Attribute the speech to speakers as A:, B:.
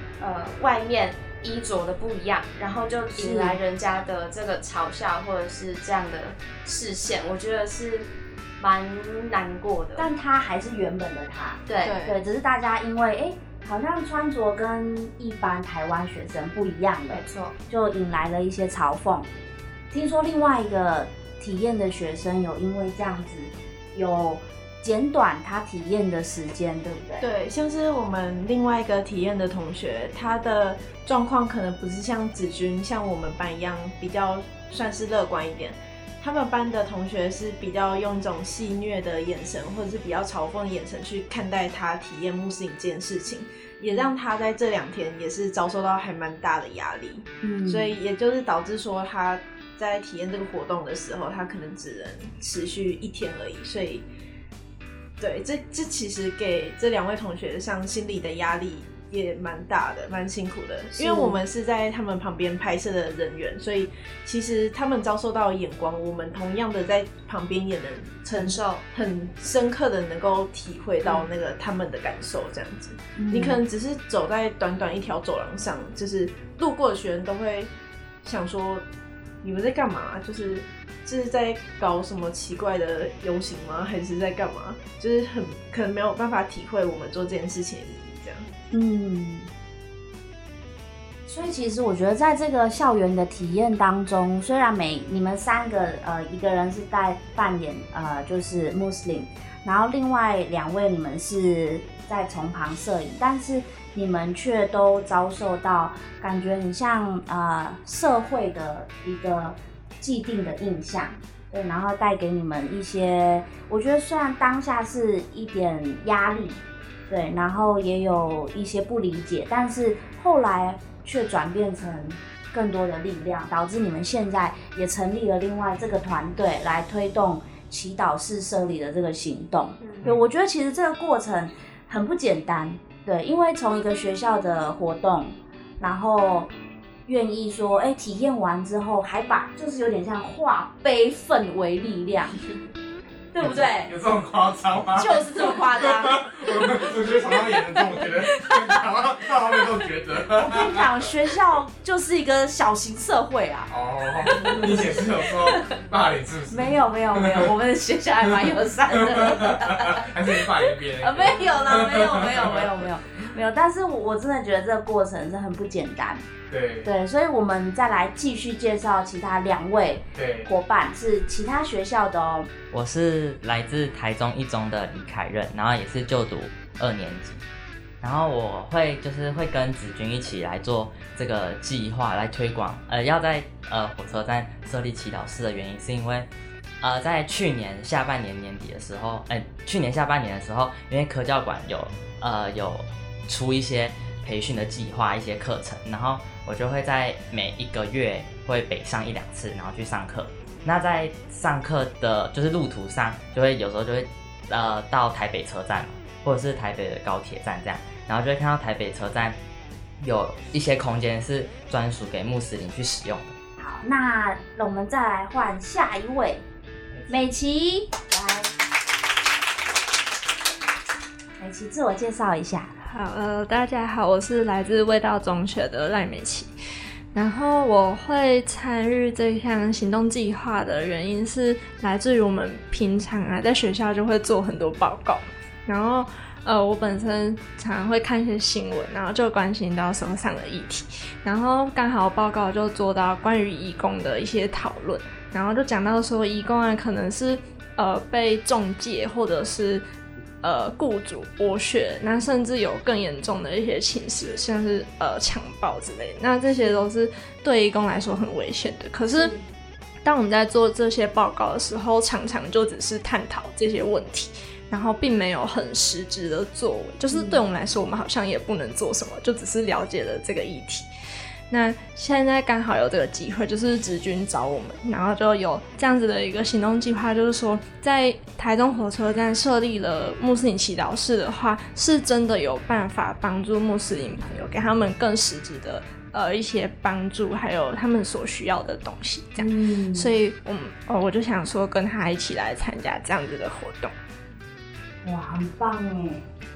A: 呃外面。衣着的不一样，然后就引来人家的这个嘲笑或者是这样的视线，我觉得是蛮难过的。
B: 但他还是原本的他，
A: 对
B: 对，只是大家因为哎，好像穿着跟一般台湾学生不一样
A: 没错，
B: 就引来了一些嘲讽。听说另外一个体验的学生有因为这样子有。减短他体验的时间，对不对？
C: 对，像是我们另外一个体验的同学，他的状况可能不是像子君像我们班一样比较算是乐观一点。他们班的同学是比较用一种戏谑的眼神，或者是比较嘲讽的眼神去看待他体验穆斯林这件事情，也让他在这两天也是遭受到还蛮大的压力。嗯，所以也就是导致说他在体验这个活动的时候，他可能只能持续一天而已。所以。对，这这其实给这两位同学上心理的压力也蛮大的，蛮辛苦的。因为我们是在他们旁边拍摄的人员，所以其实他们遭受到的眼光，我们同样的在旁边也能承受，很深刻的能够体会到那个他们的感受。这样子，你可能只是走在短短一条走廊上，就是路过的学生都会想说。你们在干嘛？就是就是在搞什么奇怪的游行吗？还是在干嘛？就是很可能没有办法体会我们做这件事情，这样。
B: 嗯。所以其实我觉得，在这个校园的体验当中，虽然每你们三个呃一个人是在扮演呃就是穆斯林，然后另外两位你们是在从旁摄影，但是。你们却都遭受到感觉很像呃社会的一个既定的印象，对，然后带给你们一些，我觉得虽然当下是一点压力，对，然后也有一些不理解，但是后来却转变成更多的力量，导致你们现在也成立了另外这个团队来推动祈祷式设立的这个行动。对，我觉得其实这个过程很不简单。对，因为从一个学校的活动，然后愿意说，哎，体验完之后，还把就是有点像化悲愤为力量，对不对？
D: 有这么夸张吗？
B: 就是这么夸张。
D: 我觉得常常也能这么觉得，常常常常这么觉得。
B: 我跟你讲，学校就是一个小型社会啊。
D: 哦，你解释有说霸凌是不是？
B: 没有没有没有，我们的学校还蛮友善
D: 的。还是你霸凌别人？
B: 啊，没有啦，没有没有没有没有没有。但是我我真的觉得这个过程是很不简单。
D: 对
B: 对，所以我们再来继续介绍其他两位伙伴，是其他学校的哦。
E: 我是来自台中一中的李凯任，然后也是就读二年级。然后我会就是会跟子君一起来做这个计划来推广，呃，要在呃火车站设立祈祷室的原因，是因为呃在去年下半年年底的时候，哎，去年下半年的时候，因为科教馆有呃有出一些培训的计划，一些课程，然后。我就会在每一个月会北上一两次，然后去上课。那在上课的就是路途上，就会有时候就会呃到台北车站，或者是台北的高铁站这样，然后就会看到台北车站有一些空间是专属给穆斯林去使用的。
B: 好，那我们再来换下一位，美琪来，美琪自我介绍一下。
F: 好，呃，大家好，我是来自味道中学的赖美琪。然后我会参与这项行动计划的原因是来自于我们平常啊，在学校就会做很多报告。然后，呃，我本身常常会看一些新闻，然后就关心到社会上的议题。然后刚好报告就做到关于义工的一些讨论，然后就讲到说，义工啊可能是呃被中介或者是。呃，雇主剥削，那甚至有更严重的一些情势，像是呃强暴之类，那这些都是对义工来说很危险的。可是，当我们在做这些报告的时候，常常就只是探讨这些问题，然后并没有很实质的作为。就是对我们来说，我们好像也不能做什么，就只是了解了这个议题。那现在刚好有这个机会，就是直军找我们，然后就有这样子的一个行动计划，就是说在台中火车站设立了穆斯林祈祷室的话，是真的有办法帮助穆斯林朋友，给他们更实质的呃一些帮助，还有他们所需要的东西，这样。所以，我哦，我就想说跟他一起来参加这样子的活动。
B: 哇，很棒哎！